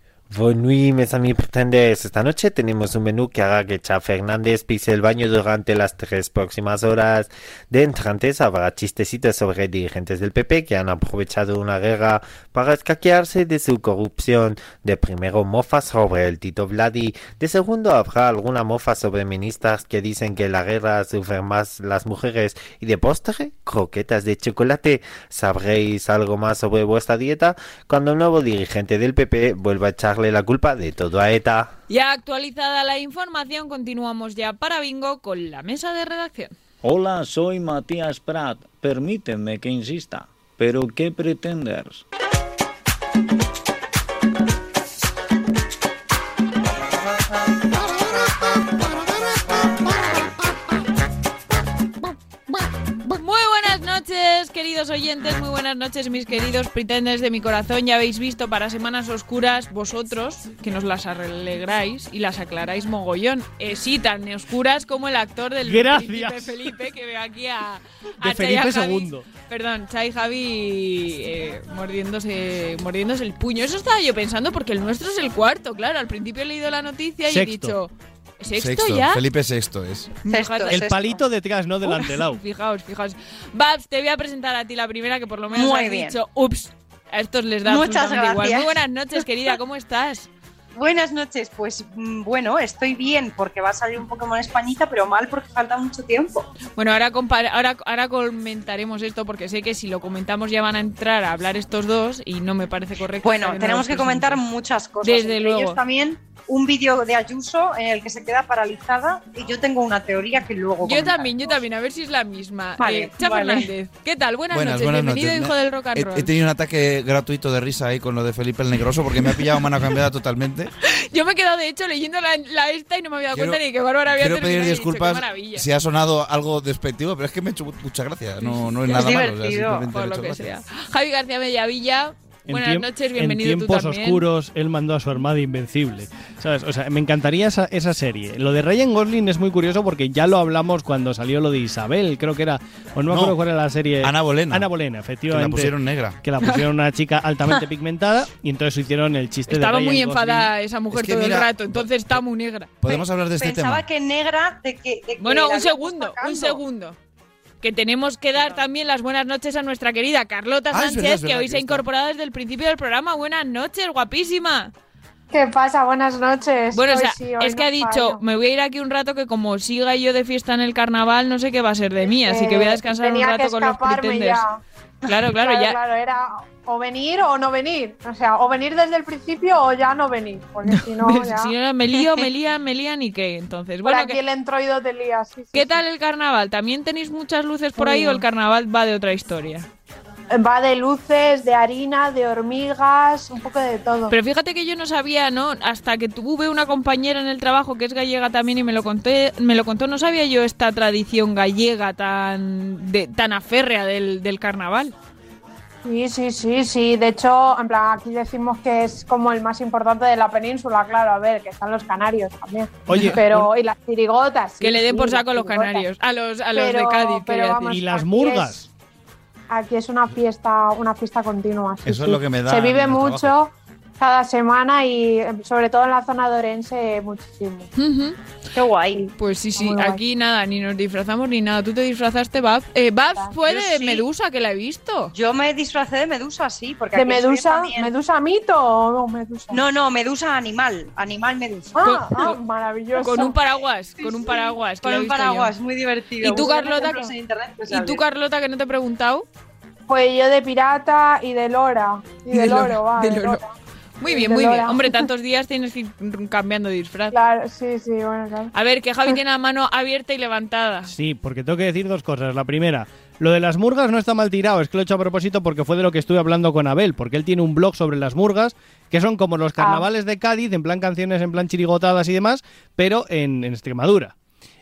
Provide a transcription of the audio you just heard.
Bonne nuit, mes amis pretendes. Esta noche tenemos un menú que hará que Cha Fernández pise el baño durante las tres próximas horas. De entrantes habrá chistecitos sobre dirigentes del PP que han aprovechado una guerra para escaquearse de su corrupción. De primero, mofas sobre el Tito Vladi. De segundo, habrá alguna mofa sobre ministras que dicen que la guerra sufren más las mujeres. Y de postre, croquetas de chocolate. Sabréis algo más sobre vuestra dieta cuando un nuevo dirigente del PP vuelva a echar la culpa de todo a ETA. Ya actualizada la información, continuamos ya para Bingo con la mesa de redacción. Hola, soy Matías Prat. Permíteme que insista. ¿Pero qué pretendes? Muy buenas noches, queridos oyentes, muy buenas noches, mis queridos pretenders de mi corazón. Ya habéis visto para Semanas Oscuras, vosotros, que nos las alegráis y las aclaráis mogollón. Eh, sí, tan oscuras como el actor del Príncipe Gracias. Felipe, que veo aquí a, De a Chay y a Felipe Javi. II. Perdón, Chai Javi eh, mordiéndose, mordiéndose el puño. Eso estaba yo pensando porque el nuestro es el cuarto, claro. Al principio he leído la noticia y he Sexto. dicho... ¿Sexto, ya? Felipe VI es. Sexto, el sexto. palito detrás, no delante, Lau. Fijaos, fijaos. Babs, te voy a presentar a ti la primera que por lo menos Muy has bien. dicho, ups, a estos les da Muchas absolutamente igual. gracias. Muy buenas noches, querida, ¿cómo estás? Buenas noches, pues mm, bueno, estoy bien porque va a salir un Pokémon Españita, pero mal porque falta mucho tiempo. Bueno, ahora, compar- ahora, ahora comentaremos esto porque sé que si lo comentamos ya van a entrar a hablar estos dos y no me parece correcto. Bueno, hasta no tenemos los que presente. comentar muchas cosas. Desde Entre luego. ellos también un vídeo de Ayuso en el que se queda paralizada y yo tengo una teoría que luego Yo comentaré. también, yo también, a ver si es la misma. Vale, Eh, Cha vale. Fernández, ¿qué tal? Buenas, Buenas, noches, buenas bienvenido noches. Eh, hijo del rock and roll. He, he tenido un ataque gratuito de risa ahí con lo de Felipe el Negroso porque me ha pillado mano cambiada totalmente. Yo me he quedado, de hecho, leyendo la, la esta y no me había dado Quiero- cuenta ni que Bárbara había Quiero terminado pedir y he dicho, qué disculpas maravilla. si ha sonado algo despectivo, pero es que me ha hecho mucha gracia. No, no es, Es nada malo. o sea, divertido, simplemente por me ha lo hecho que gracia. Javi García Bellavilla, En buenas tiemp- noches, bienvenido En tiempos tú también. oscuros, él mandó a su armada invencible. ¿Sabes? O sea, me encantaría esa, esa serie. Lo de Ryan Gosling es muy curioso porque ya lo hablamos cuando salió lo de Isabel, creo que era. O no me No, acuerdo cuál era la serie. Ana Bolena. Ana Bolena, efectivamente. Que la pusieron negra. Que la pusieron una chica altamente pigmentada y entonces hicieron el chiste Estaba de Ryan muy Gosling. enfadada esa mujer Es que todo mira, el rato, entonces está muy negra. Podemos hablar de este Pensaba tema. que negra de que. de que la Bueno, un habíamos segundo, un sacando. segundo. Que tenemos que dar también las buenas noches a nuestra querida Carlota Ah, es Sánchez, verdad, es que verdad, hoy que se ha está. incorporado desde el principio del programa. Buenas noches, guapísima. ¿Qué pasa? Buenas noches. Bueno, o Hoy sea, sí, hoy es que no ha dicho, fallo. me voy a ir aquí un rato que como siga yo de fiesta en el carnaval, no sé qué va a ser de mí, así que voy a Eh, descansar un tenía rato que con los escaparme pretenders. ya. Claro, claro, ya. Claro, era o venir o no venir. O sea, o venir desde el principio o ya no venir. Porque si no, Pues, ya. si no, me lío, me lían, me lían y qué. Entonces, Por bueno, aquí ¿qué, el entroido te lía. sí, sí, qué sí. tal el carnaval? ¿También tenéis muchas luces por ahí Uy. o el carnaval va de otra historia? Va de luces, de harina, de hormigas, un poco de todo. Pero fíjate que yo no sabía, ¿no? Hasta que tuve una compañera en el trabajo que es gallega también y me lo conté, me lo contó, no sabía yo esta tradición gallega tan de- tan aférrea del, del carnaval. Sí, sí, sí, sí. De hecho, en plan, aquí decimos que es como el más importante de la península, claro, a ver, que están los canarios también. Oye, pero y las chirigotas. sí, que le den sí, por las saco a los chirigotas. canarios, a los a los de Pero- Cádiz, pero quería decir. vamos, Y las aquí murgas. es- aquí es una fiesta, una fiesta continua. sí, Eso es sí. lo que me da Se vive en el mucho trabajo. cada semana y eh, sobre todo en la zona de Orense muchísimo. Qué guay. Pues sí, sí, Muy guay. aquí nada, ni nos disfrazamos ni nada. Tú te disfrazaste, Babs. Eh, Babs fue Yo de sí. Medusa, que la he visto. Yo me disfracé de Medusa, sí, porque ¿De aquí estoy Medusa? también- ¿Medusa mito o no Medusa? No, no, Medusa animal, animal Medusa. Ah, ah, maravilloso. Con un paraguas, con un paraguas. que Con la he un visto yo. paraguas, muy divertido. ¿Y tú, Buscar Carlota, ejemplos que- en internet pues que se ¿Y tú, abren. Carlota, que no te he preguntado? Pues yo de pirata y de lora. Y, del, loro, oro, va. del del oro. oro. Muy Y bien, del muy bien. oro. Hombre, tantos días tienes que ir mm, cambiando de disfraz. Claro, sí, sí, bueno, claro. A ver, que Javi tiene la mano abierta y levantada. Sí, porque tengo que decir dos cosas. La primera, lo de las murgas no está mal tirado, es que lo he hecho a propósito porque fue de lo que estuve hablando con Abel, porque él tiene un blog sobre las murgas, que son como Ah. los carnavales de Cádiz, en plan canciones, en plan chirigotadas y demás, pero en, en Extremadura.